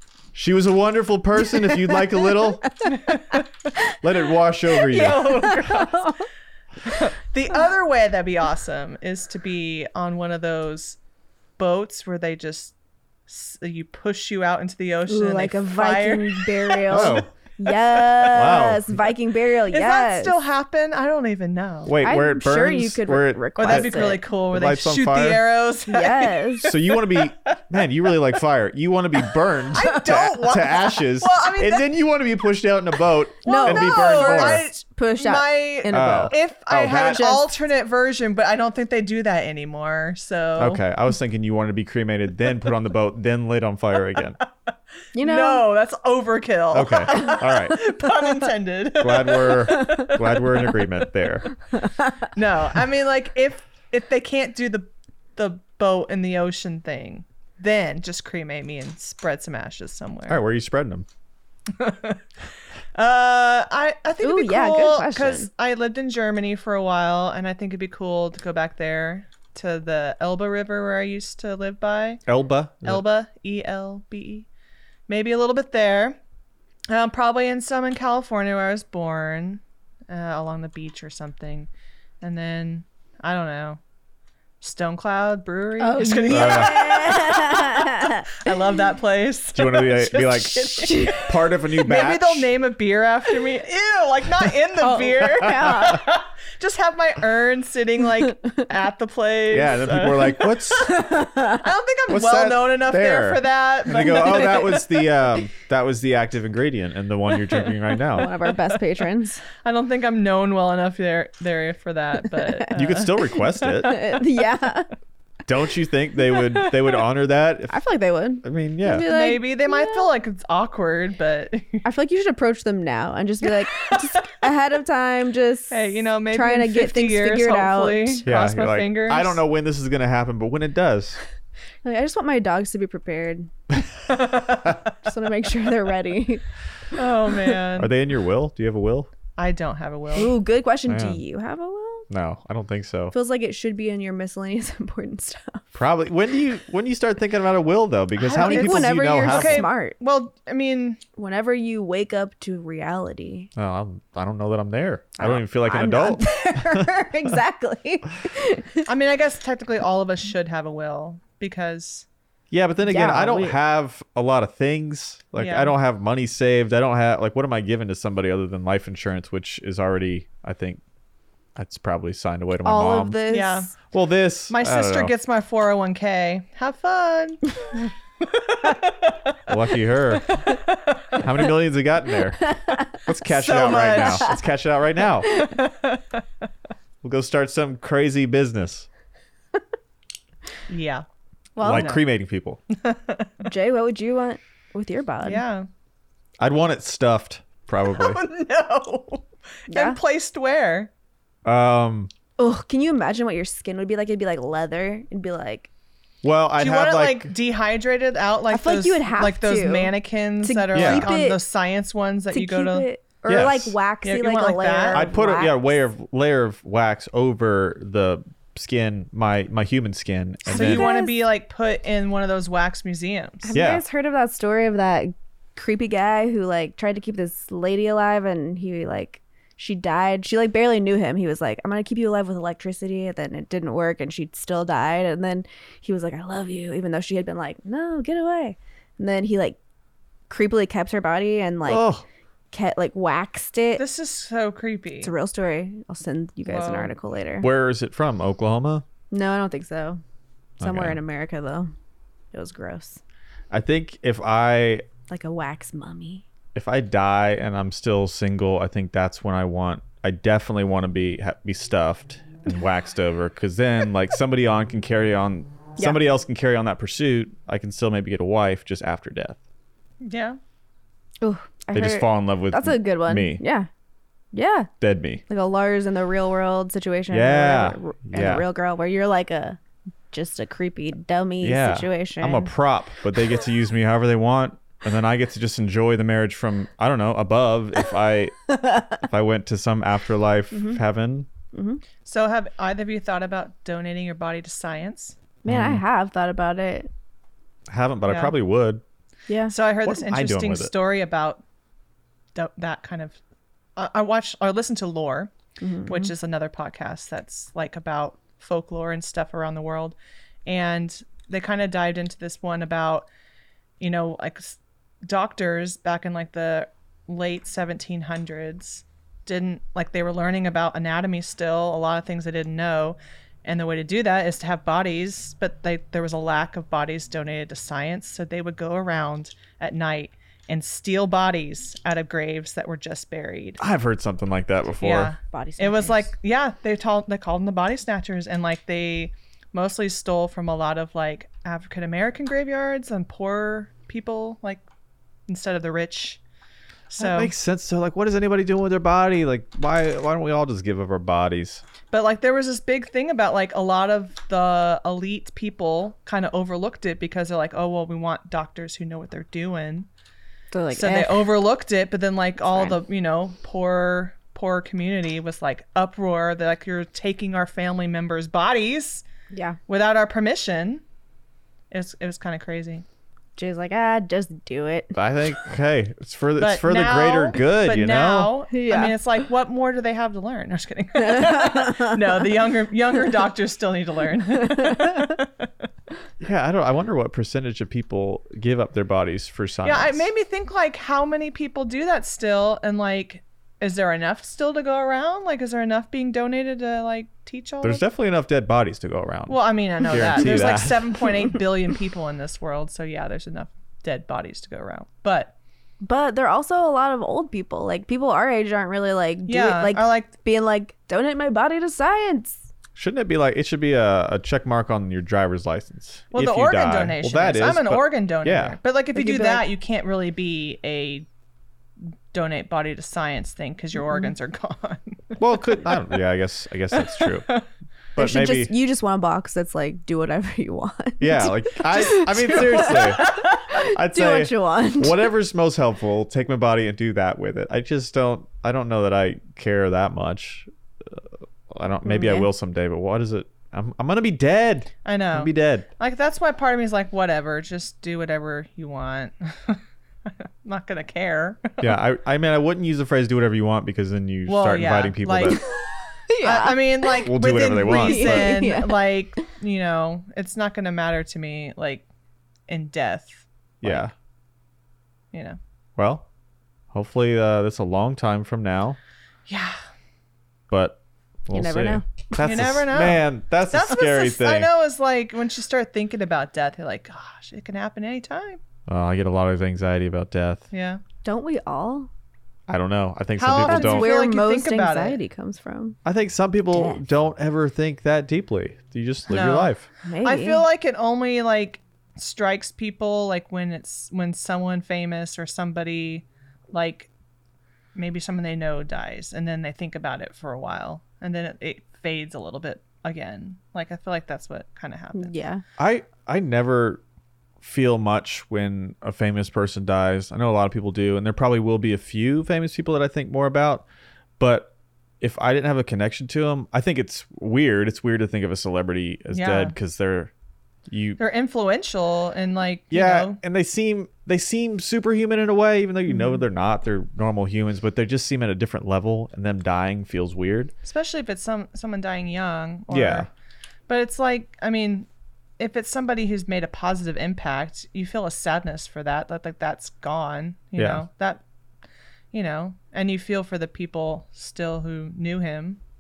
She was a wonderful person. If you'd like a little, let it wash over you. the other way that'd be awesome is to be on one of those boats where they just s- you push you out into the ocean, Ooh, and like they a fire. Viking burial. Oh, Yes, Viking burial. Does that yes. still happen? I don't even know. wait, I'm where it burns? sure you could where re- it, Oh, request that'd That's be it. really cool where they Lights on shoot the fire. arrows. Yes. So you want to be, man? You really like fire. You want to be burned to, want to that. ashes, Well, I mean, and that- then you want to be pushed out in a boat No, and be no, burned more. I- Push out My- in a Oh. boat. If I Oh, had that- an alternate version, but I don't think they do that anymore. So Okay, I was thinking you wanted to be cremated, then put on the boat, then lit on fire again. You know, no, that's overkill. Okay, all right. Pun intended. Glad we're glad we're in agreement there. no, I mean like if if they can't do the the boat and the ocean thing, then just cremate me and spread some ashes somewhere. All right, where are you spreading them? Uh, I I think Ooh, it'd be yeah, good cool question. because I lived in Germany for a while, and I think it'd be cool to go back there to the Elbe River where I used to live by. Elba. Elba, E L B E. Maybe a little bit there. Um, probably in some in California where I was born, uh, along the beach or something. And then, I don't know, Stone Cloud Brewery. Oh, Uh, I love that place. Do you want to be, like- be like part of a new batch? Maybe they'll name a beer after me. Ew, like not in the beer. yeah. Just have my urn sitting like at the place. Yeah, and then people are like, "What's?" I don't think I'm What's well that known enough there? there? for that. And they go, "Oh, that was the um, that was the active ingredient and the one you're drinking right one now." of our best patrons. I don't think I'm known well enough there there for that, but uh, You could still request it. Uh, yeah, Don't you think they would they would honor that? If, I feel like they would. I mean, Be yeah. like- maybe they might feel like it's awkward, but I feel like you should approach them now and just be like, just ahead of time, just hey, you know, maybe trying in to get 50 things years, figured hopefully, out. Yeah, cross you're my like, fingers. I don't know when this is gonna happen, but when it does, Like, I just want my dogs to be prepared. just want to make sure they're ready. Oh man, are they in your will? Do you have a will? I don't have a will. Ooh, good question. Yeah. Do you have a will? No, I don't think so. Feels like it should be in your miscellaneous important stuff. Probably. When do you when do you start thinking about a will though? Because I how many think people do you whenever know you're have? okay. one? smart. Well, I mean, Whenever you wake up to reality, No, oh, I'm, I don't know that I'm there. I don't even feel like an I'm not adult. there. exactly. I mean, I guess technically all of us should have a will because Yeah, but then again, Yeah, I don't we- have a lot of things. Like Yeah. I don't have money saved. I don't have like what am I giving to somebody other than life insurance, which is already I think that's probably signed away to my All mom. of this. Yeah. well, this my I don't sister know. gets my 401k. Have fun. lucky her. How many millions have got in there? Let's cash So it out right now. much. Let's cash it out right now. we'll go start some crazy business yeah, Well, like cremating people. Jay, what would you want with your bod? yeah. I'd want it stuffed probably. No. Yeah. And placed where? um Oh, can you imagine what your skin would be like? It'd be like leather. It'd be like well, I'd Do you have want it like, like, dehydrated out like I feel like those, you would have like those to- mannequins to that are Yeah. like keep on it- those science ones that to you go keep to it or Yes. like waxy, Yeah, you like want a like layer. that. of I'd put a yeah, wax. layer of layer of wax over the skin, my my human skin, and So then you want to guys- be like put in one of those wax museums. Have Yeah. you guys heard of that story of that creepy guy who like tried to keep this lady alive and he like she died. She like barely knew him. He was like, "I'm gonna keep you alive with electricity." And then it didn't work, and she still died. And then he was like, "I love you," even though she had been like, "No, get away." And then he like creepily kept her body and like oh, kept like waxed it. This is so creepy. It's a real story. I'll send you guys an Whoa. article later. where is it from? Oklahoma. No, I don't think so. Somewhere Okay. in America though. It was gross. I think if I Like a wax mummy. if I die and I'm still single, I think that's when I want. I definitely want to be ha- be stuffed and waxed over, because then like somebody on can carry on. Somebody else can carry on that pursuit. I can still maybe get a wife just after death. yeah. Ooh, I They heard, just fall in love with That's a good one. Me, Yeah. Yeah. dead me. Like a Lars in the real world situation. or Yeah. whatever, And Yeah. a real girl where you're like a just a creepy dummy Yeah, situation. I'm a prop, but they get to use me however they want. and then I get to just enjoy the marriage from I don't know above if I if I went to some afterlife Mm-hmm. heaven. So, have either of you thought about donating your body to science? Man, mm. I have thought about it. I haven't, but I Yeah. probably would. Yeah. So I heard What this am I doing interesting with it? story about th- that kind of. I, I watched or listened to Lore, which is another podcast that's like about folklore and stuff around the world, and they kind of dived into this one about, you know, like s- doctors back in like the late 1700s didn't like they were learning about anatomy still a lot of things they didn't know and the way to do that is to have bodies but they, there was a lack of bodies donated to science so they would go around at night and steal bodies out of graves that were just buried I've heard something like that before. yeah Body it was snatchers. like yeah they told they called them the body snatchers and like they mostly stole from a lot of like african american graveyards and poor people like instead of the rich so That makes sense. So like, what is anybody doing with their body? Like, why why don't we all just give up our bodies? But like there was this big thing about like a lot of the elite people kind of overlooked it because they're like, oh well, we want doctors who know what they're doing. So, like, so eh. they overlooked it, but then like all the you know poor poor community was like uproar. They're like, you're taking our family members' bodies yeah. without our permission. It was it was kind of crazy. Jay's like, ah, just do it. But I think hey, it's for the, But it's for now- the greater good, But you know. now, Yeah. I mean, it's like, what more do they have to learn? No, just kidding. no, the younger younger doctors still need to learn. Yeah, I don't. I wonder what percentage of people give up their bodies for science. Yeah, it made me think like how many people do that still, and like, is there enough still to go around? Like, is there enough being donated to like teach all? There's the- definitely enough dead bodies to go around. well, I mean, I know Guarantee that there's like that. 7.8 billion people in this world, so yeah, there's enough dead bodies to go around. But But there are also a lot of old people. Like people our age aren't really like do yeah, it, like are like being like donate my body to science. Shouldn't it be like it should be a, a check mark on your driver's license? well, if the you organ die. donation. Well, that is- is, I'm an but- organ donor. yeah. but like if you you'd do be that, like- you can't really be a donate body to science thing because your organs are gone. Well, it could I don't, yeah, I guess I guess that's true. But Should maybe just you just want a box that's like do whatever you want. yeah, like I I mean seriously, I'd do say what you want. whatever's most helpful, take my body and do that with it. I just don't I don't know that I care that much. Uh, I don't. Maybe I Yeah. will someday, but what is it? I'm I'm gonna be dead. I I'm know. gonna be dead. Like that's why part of me is like, whatever, just do whatever you want. I'm not gonna care. Yeah, I I mean I wouldn't use the phrase "do whatever you want" because then you Well, start yeah, inviting people like- that I, I mean, like We'll do whatever within they want, but- reason, Yeah. like you know, it's not gonna matter to me. Like in death, yeah. you know. Well, hopefully uh, that's a long time from now, Yeah, but we'll never see. know. That's You a never s- know. Man, that's, that's a scary what's thing. I know is like once you start thinking about death, you're like, gosh, it can happen anytime. Oh, I get a lot of anxiety about death. Yeah, Don't we all? I don't know. I think How some people often do That's don't. you- where like most think about it. anxiety comes from. I think some people don't ever think that deeply. You just live your No. life. Maybe. I feel like it only like strikes people like when it's when someone famous or somebody like maybe someone they know dies and then they think about it for a while and then it, it fades a little bit again. Like I feel like that's what kind of happens. yeah. I I never feel much when a famous person dies. I know a lot of people do, and there probably will be a few famous people that I think more about. But if I didn't have a connection to them, I think it's weird. It's weird to think of a celebrity as Yeah. dead because they're you. They're influential and like yeah, you know, and they seem they seem superhuman in a way, even though you Mm-hmm. know they're not. They're normal humans, but they just seem at a different level, and them dying feels weird. especially if it's some someone dying young or, Yeah. But it's like I mean if it's somebody who's made a positive impact, you feel a sadness for that. That like that's gone. You Yeah. know that, you know, and you feel for the people still who knew him.